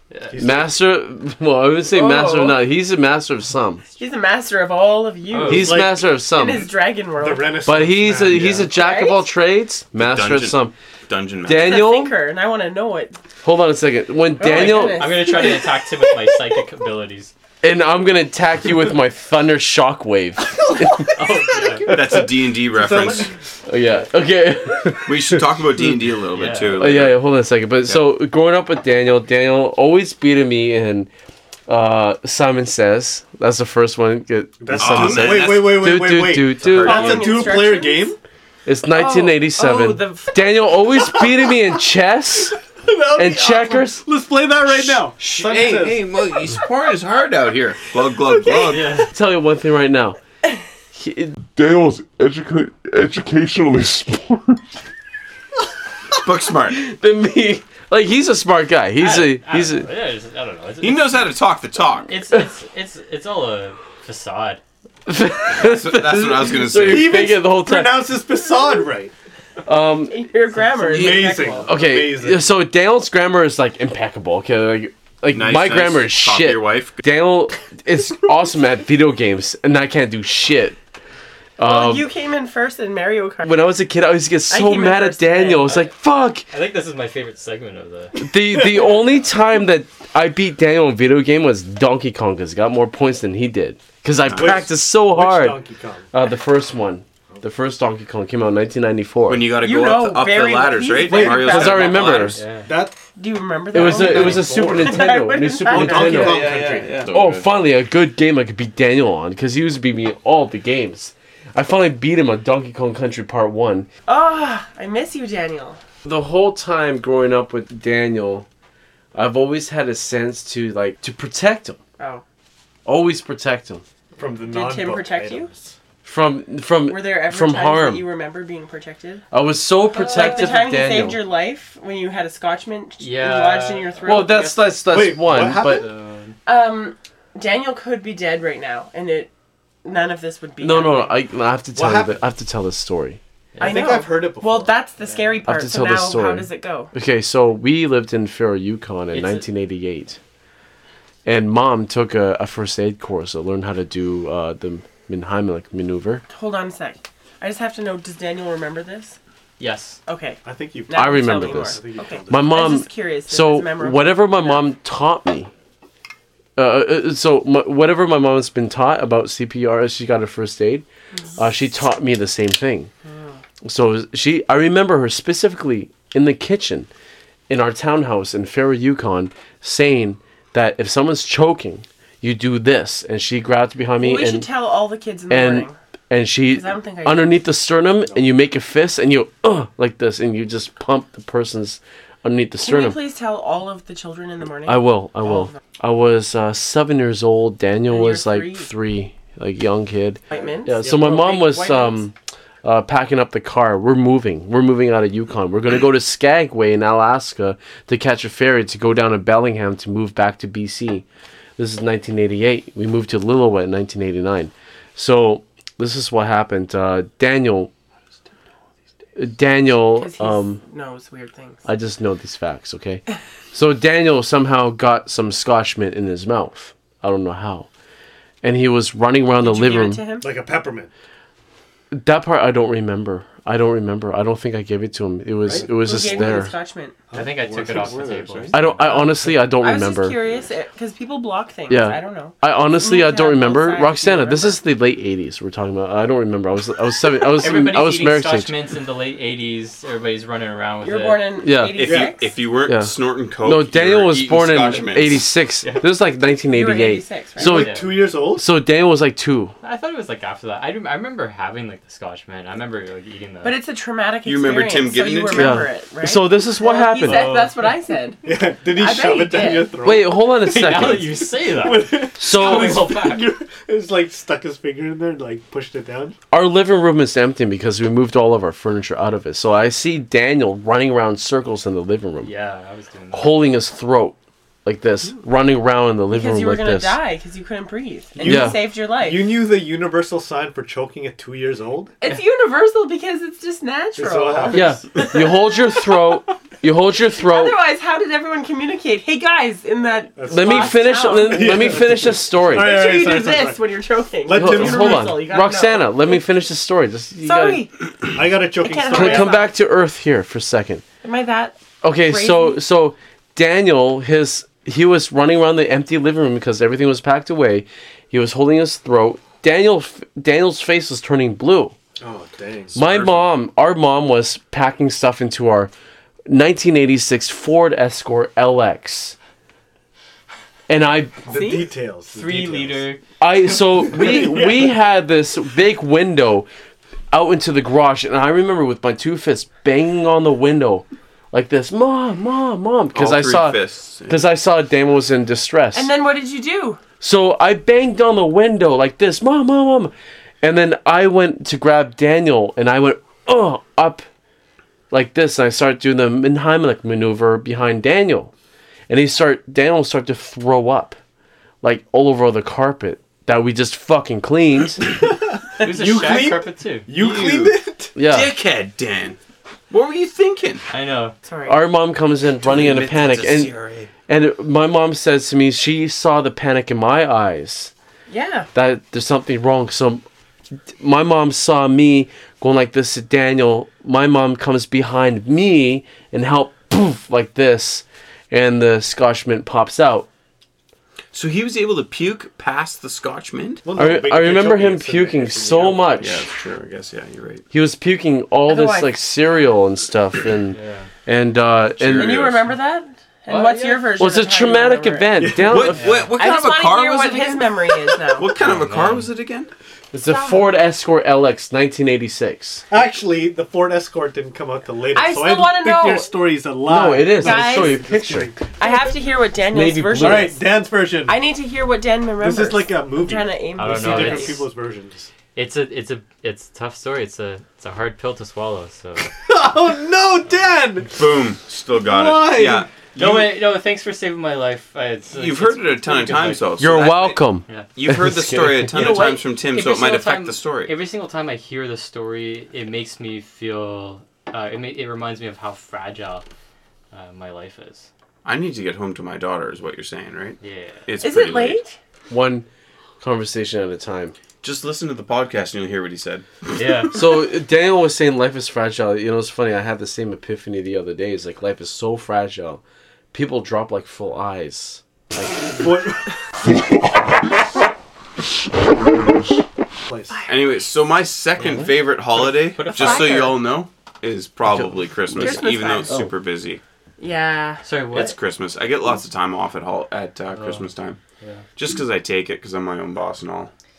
master. Well, I would say master Oh. of none. He's a master of some. He's a master of all of you. Oh. He's Like- master of some. in his dragon world. The Renaissance. But he's a man, he's yeah. a jack of all Right? trades, master of Dungeon- some. Dungeon master. He's a Daniel, thinker, and I want to know it. hold on a second. When Daniel Oh goodness. I'm gonna try to attack him with my psychic abilities. and I'm gonna attack you with my thunder shockwave. Oh, yeah. That's a D&D reference. Oh yeah. Okay. we should talk about D&D a little Yeah. bit too. oh yeah. yeah, Hold on a second. But so growing up with Daniel, Daniel always beating me and uh, Simon says that's the first one. Get, That's Oh, two- man, wait, that's- wait, wait, do, wait, do, wait, do, wait. do. That's a Following two-player game. instructions? It's 1987. Oh, the f- Daniel always beating me in chess That'll and be awesome. checkers. Let's play that right now. Sun Hey, says- hey, look, he's pouring his heart out here. Glug, glug, glug. yeah. Tell you one thing right now. He- Dale's educa- educationally smart. Book smart. than me. Like he's a smart guy. He's a I, he's I, a don't know. yeah, just- I don't know. It's, He knows how to talk the talk. it's, it's it's it's all a facade. That's, that's what I was gonna So say. you're He even thinking the whole time. pronounces facade right. Um, Your grammar is Amazing. impeccable. okay, Amazing. so Daniel's grammar is like impeccable. Okay, like like Nice, my nice. grammar is Talk to shit. your wife. Daniel is awesome at video games, and I can't do shit. Well, Um, you came in first in Mario Kart. when I was a kid, I used to get so came in mad at first today. Daniel. It's like fuck. I think this is my favorite segment of the. The the only time that I beat Daniel in video game was Donkey Kong, because got more points than he did. Because I practiced so Which hard. Donkey Kong? Uh, the first one, the first Donkey Kong came out in 1994. When you gotta You go up, know the, up the very well. ladders, He's right? very Mario's Because I gotta proud go up the remember. ladders. Yeah. That Do you remember that? It was a, it was a Nintendo Super four. Nintendo, a new Super Oh, Donkey Nintendo. Kong Yeah, yeah, Country. yeah. Oh, finally a good game I could beat Daniel on because he was beating me all the games. I finally beat him on Donkey Kong Country Part 1. Ah, I miss you, Daniel. The whole time growing up with Daniel, I've always had a sense to like to protect him. Oh, Always protect him From the Tim non protect you? from from were there ever from times harm. that you remember being protected? I was so Like the protective time of he Daniel. saved your life when you had a Scotchman Yeah. lodged in your throat. well, that's Yes. that's that's Wait, what one, but happened? um, Daniel could be dead right now, and it none of this would be. no, no, no, happening. I, I have to tell you happened? that I have to tell this story. I think I've heard it before. Well, that's the scary part. to So tell now, the how story. does it go? Okay, so we lived in Faro, Yukon in It's a- 1988, and Mom took a, a first aid course to learn how to do uh, the Minheimlich maneuver. Hold on a sec. I just have to know. Does Daniel remember this? Yes. Okay. I think you. now I you tell remember me this. I think more. you Okay. told My I was mom. just curious. if So it's memorable. whatever my mom taught me, uh, uh, so my, whatever my mom's been taught about CPR, as she got her first aid, uh, she Mm. taught me the same thing. So she, I remember her specifically in the kitchen, in our townhouse in Fair Yukon, saying that if someone's choking, you do this, and she grabbed behind me we should and tell all the kids in the and morning. and she 'Cause I don't think I- underneath the sternum, and you make a fist, and you uh, like this, and you just pump the person's underneath the Can you sternum. please tell all of the children in the morning? I will. I will. I was uh, seven years old. Daniel And Oh, you're was like three. three. like young kid. White mints? Yeah. So my Little mom big was white um, mints. uh, packing up the car. We're moving. We're moving out of Yukon. We're gonna go to Skagway in Alaska to catch a ferry to go down to Bellingham to move back to BC. This is 1988. We moved to Lillooet in 1989. So this is what happened. Uh, Daniel. Daniel. 'Cause he's- Um, knows weird things. I just know these facts, okay? so Daniel somehow got some Scotch mint in his mouth. I don't know how. And he was running around the Did living you give room. it to him? me. Like a peppermint. That part I don't remember. I don't remember. I don't think I gave it to him. It was it was Who just gave you the there. Scotchman? I think I took it off the table. I don't I honestly I don't I was just remember. curious because people block things. Yeah. I don't know. I honestly You I need to don't have both remember. sides if you Roxana, this remember. is the late 80s we're talking about. I don't remember. I was I was 7 I was Everybody's I was eating married Scotch stage. mints in the late '80s. Everybody's running around with You were it. born in Yeah. If you, 86? if you weren't Yeah. snorting coke, No, you Daniel were was eating born Scotch in mints. 86. This was like 1988. 86, right? So Like Yeah. two years old. so Daniel was like 2. I thought it was like after that. I, rem- I remember having like the Scotch mint. I remember like eating the. But it's a traumatic You remember Tim experience, giving so you it to you? remember Yeah. it, right? So this is what Well, he happened. said- that's what I said. Yeah. Did he I bet shove he it down did. your throat? Wait, hold on a now that second. you say that, So His His back. finger, it's like stuck his finger in there and like pushed it down. our living room is empty because we moved all of our furniture out of it. So I see Daniel running around circles in the living room, yeah, I was doing that. holding his throat like this, running around in the living Because room you were like going to this. die because you couldn't breathe. And You- you Yeah. saved your life. You knew the universal sign for choking at two years old. it's universal because it's just natural. Is that what happened? Yeah, you hold your throat. You hold your throat. Otherwise, how did everyone communicate? Hey guys, in that. That's- Let me Lost finish. out. Let, let me Yeah. finish this story. All right, all Make sure right, you sorry, do sorry, this sorry. when you're choking. Let Hold, Tim- hold Universal, you on, gotta know. Roxana. Let me finish the story. Just you gotta- Sorry, I got a choking can't story. Come, come Oh, Yeah. back to Earth here for a second. am I that? Okay, so Crazy. so Daniel, his he was running around the empty living room because everything was packed away. He was holding his throat. Daniel Daniel's face was turning blue. Oh dang! My mom, our mom was packing stuff into our 1986 Ford Escort LX. And I the See? details. the Three details. liter. I so we we had this big window out into the garage, and I remember with my two fists banging on the window like this, mom, mom, mom, because All I three saw fists. because I saw Damo was in distress. And then what did you do? so I banged on the window like this, mom, mom, mom, and then I went to grab Daniel, and I went oh up like this, and I started doing the Heimlich maneuver behind Daniel, and he start Daniel started to throw up, like all over the carpet that we just fucking cleaned. It was a You shag clean- carpet too. You cleaned it. Yeah. Dickhead, Dan. What were you thinking? I know. Sorry. Our mom comes in running in a Admit panic, that's a and CRA. and my mom says to me, she saw the panic in my eyes yeah. that there's something wrong. So my mom saw me going like this to Daniel. My mom comes behind me and help poof like this, and the Scotch mint pops out. So he was able to puke past the Scotch mint. Well, I, but I you're remember choking him it, so puking it's in the so yellow. much. Yeah, sure. I guess yeah, you're right. He was puking all Otherwise- this like cereal and stuff, and Yeah. and uh, And and you Yes. remember that? And Well, what's yeah. your version? well, it's a of how you traumatic remember it? event. Down, What what, what I kind just of a want to car hear was what it his again? memory is now. What kind of a car was it again? It's a Stop. Ford Escort LX 1986. Actually, the Ford Escort didn't come out the latest. I so still I wanna think know. your story's a lie. No, it is. I'll Uh, Guys. show you a picture. I have to hear what Daniel's Navy version All blue. right, is. Dan's version. I need to hear what Dan remembers. this is like a I'm movie. trying to aim. I You don't see know, different it's- people's versions. It's a it's a it's a tough story. It's a it's a hard pill to swallow. So Oh no, Dan! Boom. Still got Why? it. Yeah. no wait no thanks for saving my life. I, it's, You've it's- heard it it's a ton of pretty good, like- times, though. so You're that- welcome. Yeah. You've heard the Just story a kidding. ton You know of what? times from Tim, Every so it might single affect time- the story. Every single time I hear the story, it makes me feel. Uh, it ma- it reminds me of how fragile uh, my life is. I need to get home to my daughter, is what you're saying, right? Yeah. It's Is pretty it late? One conversation at a time. Just listen to the podcast and you'll hear what he said. Yeah. So Daniel was saying life is fragile. You know, it's funny. I had the same epiphany the other day. It's like life is so fragile. People drop like full eyes. What? Place. Anyway, so my second favorite holiday, just so fire. you all know, is probably Christmas, Christmas even though it's time. super busy. Yeah. Sorry. What? It's Christmas. I get lots of time off at hol- at Oh, uh, Christmas time, yeah. just because I take it because I'm my own boss and all.